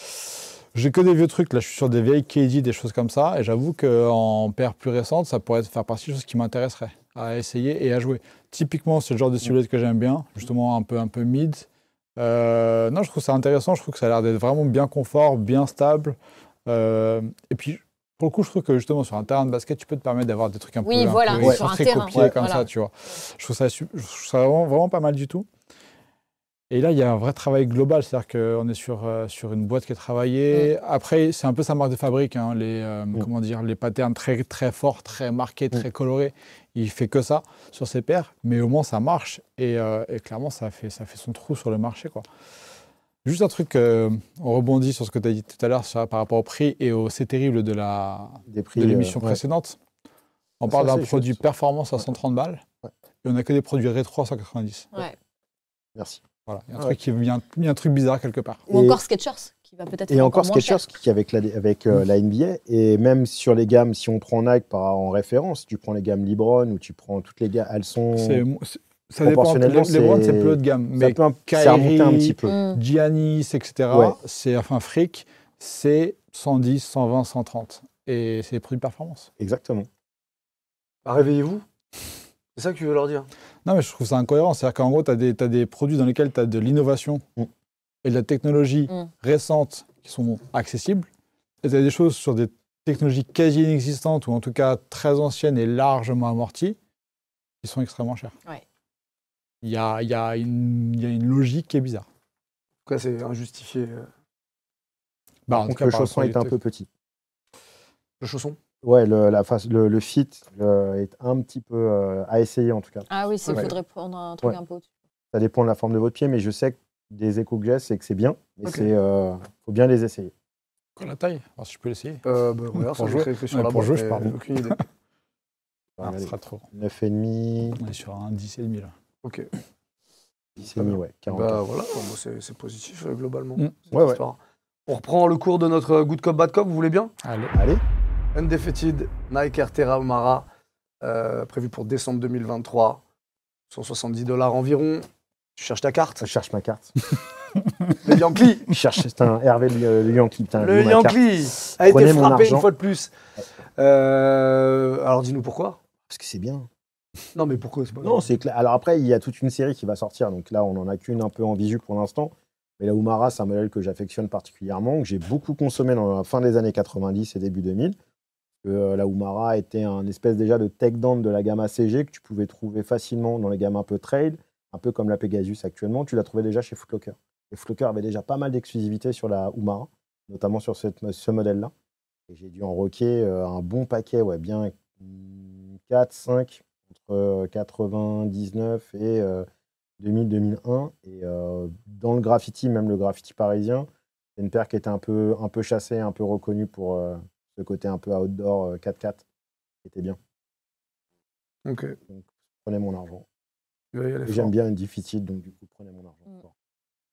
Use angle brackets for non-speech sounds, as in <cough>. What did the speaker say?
J'ai que des vieux trucs, là je suis sur des vieilles KD, des choses comme ça, et j'avoue qu'en paire plus récente, ça pourrait faire partie des choses qui m'intéresseraient à essayer et à jouer. Typiquement, c'est le genre de silhouette Mm. que j'aime bien, justement un peu, un peu mid. Euh, non, je trouve ça intéressant, je trouve que ça a l'air d'être vraiment bien confort, bien stable. Euh, et puis, pour le coup, je trouve que justement sur un terrain de basket, tu peux te permettre d'avoir des trucs un peu, Oui, un voilà, peu sur un écentrés, terrain, copiés ouais, comme voilà. ça, tu vois. Je trouve ça, su- je trouve ça vraiment, vraiment pas mal du tout. Et là, il y a un vrai travail global, c'est-à-dire qu'on est sur, euh, sur une boîte qui a travaillé. Mm. Après, c'est un peu sa marque de fabrique, hein, les, euh, comment dire, les patterns très, très forts, très marqués, Mm. très colorés. Il fait que ça sur ses paires, mais au moins ça marche. Et, euh, et clairement, ça fait, ça fait son trou sur le marché. Quoi. Juste un truc, euh, on rebondit sur ce que tu as dit tout à l'heure sur- par rapport au prix et au c'est terrible de la, Des prix. de l'émission euh, ouais. précédente. On Ça, parle c'est d'un juste. produit performance à 130 balles Ouais. et on n'a que des produits rétro à 190. Ouais. Merci. Voilà, il y a un Ouais. truc qui il y a un- il y a un truc bizarre quelque part. Ou Et- encore Sketchers, qui va peut-être Et être encore moins cher. Skechers qui avec la avec euh, la NBA et même sur les gammes si on prend Nike par en référence, tu prends les gammes Libron ou tu prends toutes les gammes, elles sont C'est- c'est- ça dépend. Les, Proportionnellement, les brands, c'est- c'est plus haut de gamme. ça Mais peut un, c'est remonté un Kyrie- petit peu. Mm. Giannis, etc., Ouais. c'est enfin fric, c'est 110, 120, 130. Et c'est des produits de performance. Exactement. Bah, Réveillez-vous. C'est ça que tu veux leur dire Non, mais je trouve ça incohérent. C'est-à-dire qu'en gros, tu as, des produits dans lesquels tu as de l'innovation Mm. et de la technologie Mm. récente qui sont accessibles. Et tu as des choses sur des technologies quasi inexistantes ou en tout cas très anciennes et largement amorties qui sont extrêmement chères. Ouais. Il y a, il y a une il y a une logique qui est bizarre. Pourquoi c'est injustifié euh, Bah, en tout Donc cas, le par chausson rapport est à un des peu petit. Le chausson Ouais, le, la face, le, le fit euh, est un petit peu euh, à essayer en tout cas. Ah oui, c'est Ouais. faudrait prendre un truc Ouais. un peu au-dessus. Ça dépend de la forme de votre pied, mais je sais que des échos que j'ai, c'est que c'est bien, mais Ok. c'est euh, faut bien les essayer. trucs. la taille, alors si je peux l'essayer. euh, bah, voilà, ça Pour doit jouer. être écrit sur Ouais, la pour boîte, jouer, je mais parle. Aucune idée. Ah, ce Regardez. sera trop. 9,5, On est sur un 10,5 là. Ok. 10,5, ouais, 40. Bah voilà, bon, bah, c'est c'est positif euh, globalement. Mm. cette Ouais, ouais. histoire. On reprend le cours de notre Good Cop Bad Cop, vous voulez bien Allez. Allez. Undefeated, Nike Air Terra Omara, euh, prévu pour décembre 2023, 170 dollars environ. Tu cherches ta carte Je cherche ma carte. <laughs> <laughs> Le Yankee Je cherche, c'est un Hervé le, le Yankee. Putain, il Le est où, ma carte Yankee a été Prenez mon frappé une argent. fois de plus. Euh, alors dis-nous pourquoi Parce que c'est bien. Non mais pourquoi c'est pas Non, c'est clair. Alors après, il y a toute une série qui va sortir. Donc là, on en a qu'une un peu en visu pour l'instant. Mais la Umara, c'est un modèle que j'affectionne particulièrement, que j'ai beaucoup consommé dans la fin des années 90 et début 2000. Euh, la Umara était un espèce déjà de tech down de la gamme ACG que tu pouvais trouver facilement dans les gammes un peu trail, un peu comme la Pegasus actuellement. Tu la trouvais déjà chez Footlocker. Et Footlocker avait déjà pas mal d'exclusivité sur la Umara, notamment sur cette- ce modèle-là. Et j'ai dû en roquer euh, un bon paquet, ouais, bien mm, 4, 5, entre euh, 99 et 2000-2001. Et euh, dans le graffiti, même le graffiti parisien, c'est une paire qui était un peu, un peu chassée, un peu reconnue pour euh, ce côté un peu outdoor euh, 4x4. C'était bien. Ok, Prenez mon argent. tu vas y aller Et fort. J'aime bien une difficile, donc du coup, prenez mon argent. Mm.